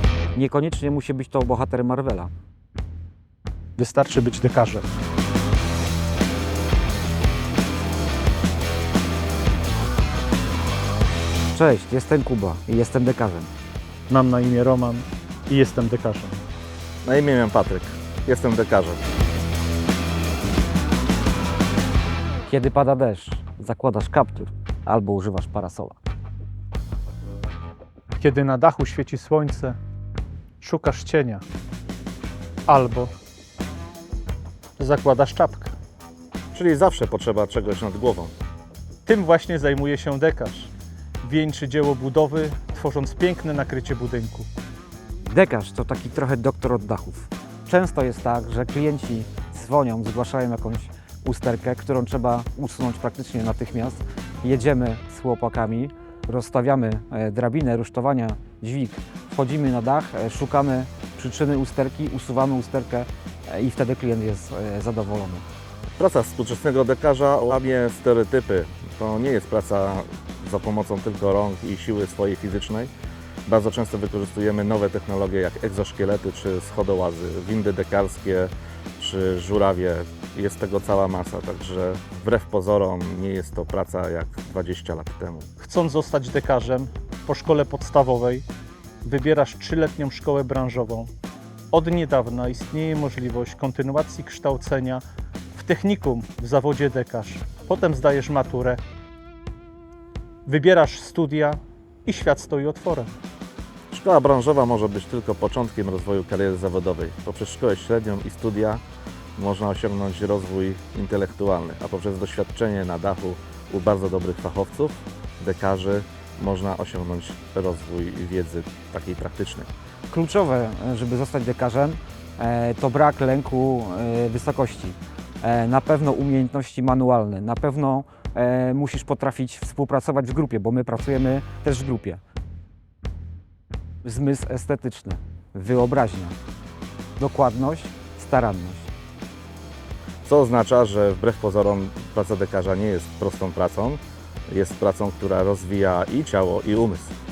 Niekoniecznie musi być to bohater Marvela. Wystarczy być dekarzem. Cześć, jestem Kuba i jestem dekarzem. Mam na imię Roman i jestem dekarzem. Na imię miałem Patryk. Jestem dekarzem. Kiedy pada deszcz, zakładasz kaptur albo używasz parasola. Kiedy na dachu świeci słońce, szukasz cienia albo zakładasz czapkę. Czyli zawsze potrzeba czegoś nad głową. Tym właśnie zajmuje się dekarz. Wieńczy dzieło budowy, tworząc piękne nakrycie budynku. Dekarz to taki trochę doktor od dachów. Często jest tak, że klienci dzwonią, zgłaszają jakąś usterkę, którą trzeba usunąć praktycznie natychmiast. Jedziemy z chłopakami, rozstawiamy e, drabinę rusztowania, dźwig, wchodzimy na dach, e, szukamy przyczyny usterki, usuwamy usterkę e, i wtedy klient jest zadowolony. Praca współczesnego dekarza łamie stereotypy. To nie jest praca za pomocą tylko rąk i siły swojej fizycznej. Bardzo często wykorzystujemy nowe technologie jak egzoszkielety czy schodołazy, windy dekarskie czy żurawie. Jest tego cała masa, także wbrew pozorom nie jest to praca jak 20 lat temu. Chcąc zostać dekarzem po szkole podstawowej, wybierasz trzyletnią szkołę branżową. Od niedawna istnieje możliwość kontynuacji kształcenia w technikum w zawodzie dekarz. Potem zdajesz maturę, wybierasz studia i świat stoi otworem. Szkoła branżowa może być tylko początkiem rozwoju kariery zawodowej. Poprzez szkołę średnią i studia można osiągnąć rozwój intelektualny, a poprzez doświadczenie na dachu u bardzo dobrych fachowców, dekarzy, można osiągnąć rozwój wiedzy takiej praktycznej. Kluczowe, żeby zostać dekarzem, e, to brak lęku e, wysokości. E, Na pewno umiejętności manualne, na pewno musisz potrafić współpracować w grupie, bo my pracujemy też w grupie. Zmysł estetyczny, wyobraźnia, dokładność, staranność. Co oznacza, że wbrew pozorom praca dekarza nie jest prostą pracą, jest pracą, która rozwija i ciało, i umysł.